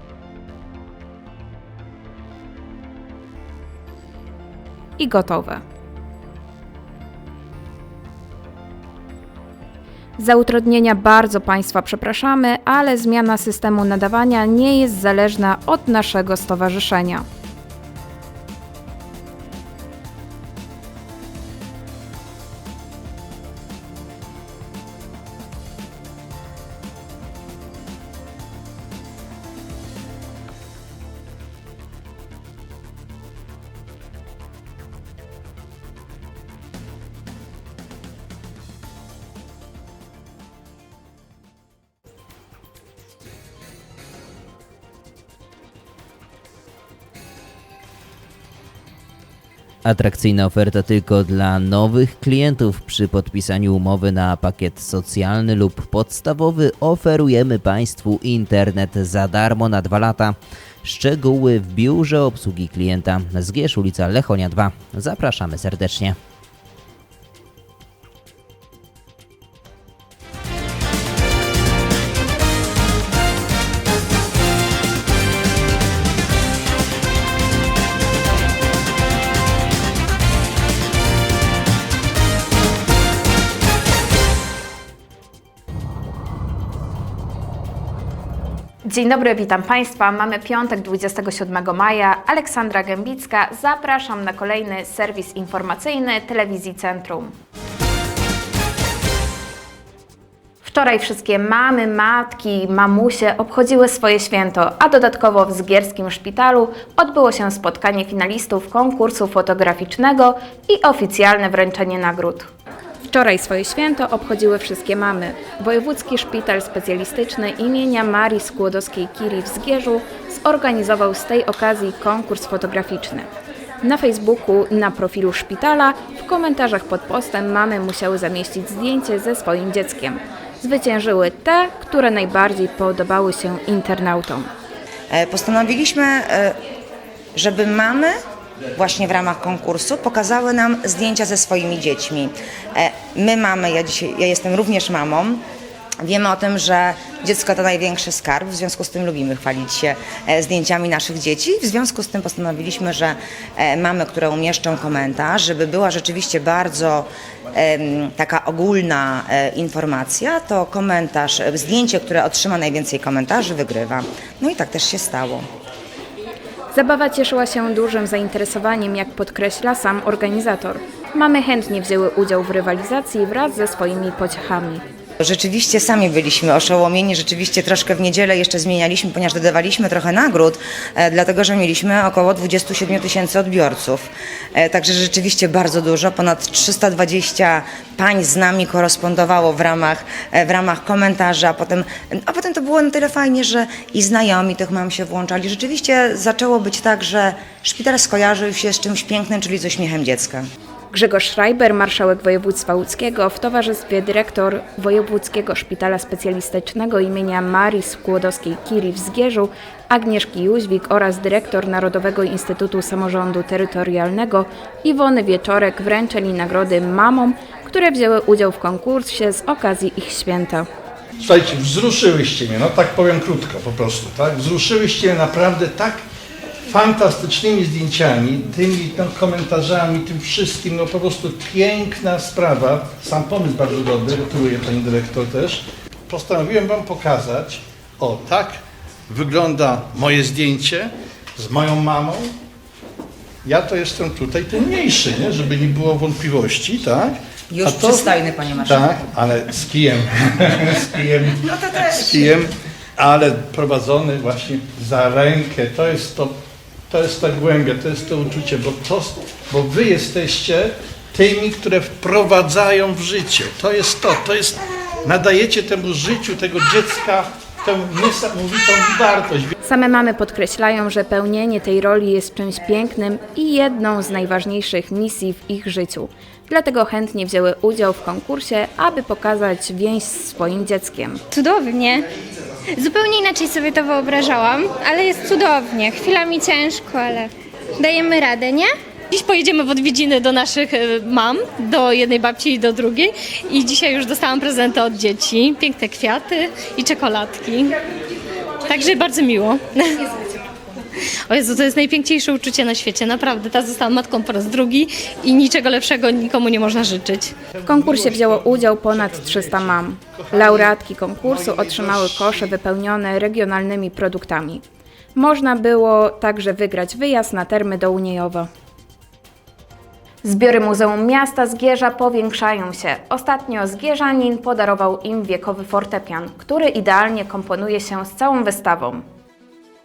I gotowe. Za utrudnienia bardzo Państwa przepraszamy, ale zmiana systemu nadawania nie jest zależna od naszego stowarzyszenia. Atrakcyjna oferta tylko dla nowych klientów. Przy podpisaniu umowy na pakiet socjalny lub podstawowy oferujemy Państwu internet za darmo na 2 lata. Szczegóły w biurze obsługi klienta Zgierz ulica Lechonia 2. Zapraszamy serdecznie. Dzień dobry, witam Państwa. Mamy piątek 27 maja. Aleksandra Gębicka. Zapraszam na kolejny serwis informacyjny Telewizji Centrum. Wczoraj wszystkie mamy, matki, mamusie obchodziły swoje święto, a dodatkowo w Zgierskim Szpitalu odbyło się spotkanie finalistów konkursu fotograficznego i oficjalne wręczenie nagród. Wczoraj swoje święto obchodziły wszystkie mamy. Wojewódzki Szpital Specjalistyczny imienia Marii Skłodowskiej-Curie w Zgierzu zorganizował z tej okazji konkurs fotograficzny. Na Facebooku, na profilu szpitala, w komentarzach pod postem mamy musiały zamieścić zdjęcie ze swoim dzieckiem. Zwyciężyły te, które najbardziej podobały się internautom. E, Postanowiliśmy, e, żeby mamy właśnie w ramach konkursu pokazały nam zdjęcia ze swoimi dziećmi. E, My mamy, ja, dzisiaj, ja jestem również mamą, wiemy o tym, że dziecko to największy skarb, w związku z tym lubimy chwalić się e, zdjęciami naszych dzieci. W związku z tym postanowiliśmy, że e, mamy, które umieszczą komentarz, żeby była rzeczywiście bardzo taka ogólna informacja, to komentarz, zdjęcie, które otrzyma najwięcej komentarzy, wygrywa. No i tak też się stało. Zabawa cieszyła się dużym zainteresowaniem, jak podkreśla sam organizator. Mamy chętnie wzięły udział w rywalizacji wraz ze swoimi pociechami. Rzeczywiście sami byliśmy oszołomieni, rzeczywiście troszkę w niedzielę jeszcze zmienialiśmy, ponieważ dodawaliśmy trochę nagród, e, dlatego że mieliśmy około 27 tysięcy odbiorców. E, także rzeczywiście bardzo dużo, ponad 320 pań z nami korespondowało w ramach, e, w ramach komentarzy, a potem, a potem to było na tyle fajnie, że i znajomi tych mam się włączali. Rzeczywiście zaczęło być tak, że szpital skojarzył się z czymś pięknym, czyli z uśmiechem dziecka. Grzegorz Schreiber, marszałek województwa łódzkiego, w towarzystwie dyrektor Wojewódzkiego Szpitala Specjalistycznego imienia Marii Skłodowskiej-Curie w Zgierzu, Agnieszki Jóźwik oraz dyrektor Narodowego Instytutu Samorządu Terytorialnego Iwony Wieczorek wręczyli nagrody mamom, które wzięły udział w konkursie z okazji ich święta. Słuchajcie, wzruszyłyście mnie, no tak powiem krótko po prostu, tak? Wzruszyłyście mnie naprawdę tak fantastycznymi zdjęciami, tymi no, komentarzami, tym wszystkim, no po prostu piękna sprawa. Sam pomysł bardzo dobry, gratuluję Pani Dyrektor też. Postanowiłem Wam pokazać, o tak wygląda moje zdjęcie z moją mamą. Ja to jestem tutaj ten mniejszy, nie? żeby nie było wątpliwości, tak? Już A to- przystojny, panie marszałku. Tak, ale z kijem. z kijem. No to też. Z kijem, ale prowadzony właśnie za rękę. To jest to, to jest ta głębia, to jest to uczucie, bo, to, bo wy jesteście tymi, które wprowadzają w życie. To jest to, to jest, nadajecie temu życiu tego dziecka tę niesamowitą wartość. Same mamy podkreślają, że pełnienie tej roli jest czymś pięknym i jedną z najważniejszych misji w ich życiu. Dlatego chętnie wzięły udział w konkursie, aby pokazać więź z swoim dzieckiem. Cudownie. Zupełnie inaczej sobie to wyobrażałam, ale jest cudownie. Chwilami ciężko, ale dajemy radę, nie? Dziś pojedziemy w odwiedziny do naszych e, mam, do jednej babci i do drugiej i dzisiaj już dostałam prezenty od dzieci, piękne kwiaty i czekoladki. Także bardzo miło. O Jezu, to jest najpiękniejsze uczucie na świecie, naprawdę. Teraz zostałam matką po raz drugi i niczego lepszego nikomu nie można życzyć. W konkursie wzięło udział ponad 300 mam. Laureatki konkursu otrzymały kosze wypełnione regionalnymi produktami. Można było także wygrać wyjazd na termy do Uniejowa. Zbiory Muzeum Miasta Zgierza powiększają się. Ostatnio Zgierzanin podarował im wiekowy fortepian, który idealnie komponuje się z całą wystawą.